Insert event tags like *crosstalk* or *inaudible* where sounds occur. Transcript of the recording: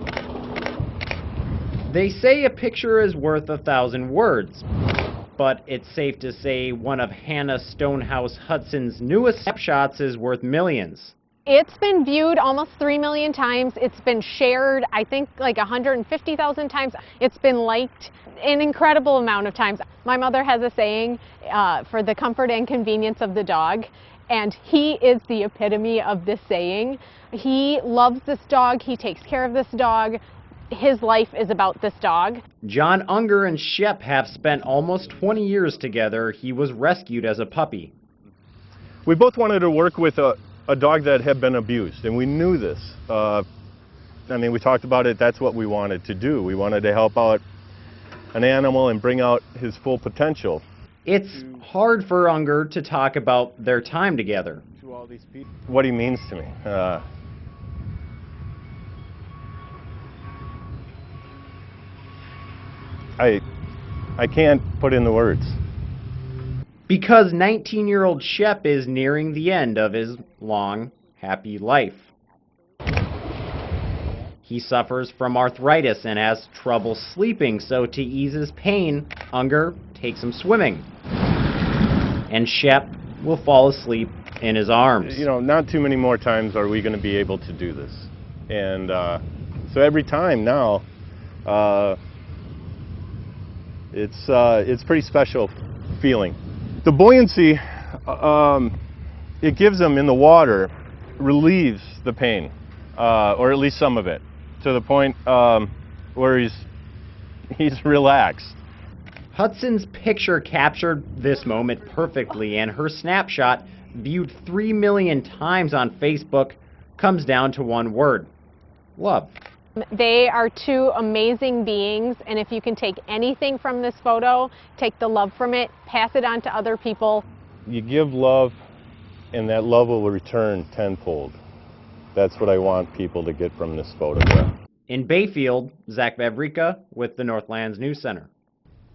They say a picture is worth a thousand words, but it's safe to say one of Hannah Stonehouse Hudson's newest snapshots is worth millions. It's been viewed almost 3 million times. It's been shared, I think, like 150,000 times. It's been liked an incredible amount of times. My mother has a saying uh, for the comfort and convenience of the dog, and he is the epitome of this saying. He loves this dog, he takes care of this dog. His life is about this dog. John Unger and Schoep have spent almost 20 years together. He was rescued as a puppy. We both wanted to work with a, a dog that had been abused, and we knew this. Uh, I mean, we talked about it, that's what we wanted to do. We wanted to help out an animal and bring out his full potential. It's hard for Unger to talk about their time together. To all these people. What he means to me. Uh, I, I can't put in the words. Because 19-year-old Schoep is nearing the end of his long, happy life. He suffers from arthritis and has trouble sleeping, so to ease his pain, Unger takes him swimming. And Schoep will fall asleep in his arms. You know, not too many more times are we going to be able to do this. And uh, so every time now, uh, it's, uh, it's pretty special feeling. The buoyancy, um, it gives them in the water, relieves the pain, uh, or at least some of it, to the point um, where he's, *laughs* he's relaxed. Hudson's picture captured this moment perfectly, and her snapshot, viewed 3 million times on Facebook, comes down to one word love. They are two amazing beings, and if you can take anything from this photo, take the love from it, pass it on to other people. You give love, and that love will return tenfold. That's what I want people to get from this photograph. In Bayfield, Zach Vavrika with the Northlands News Center.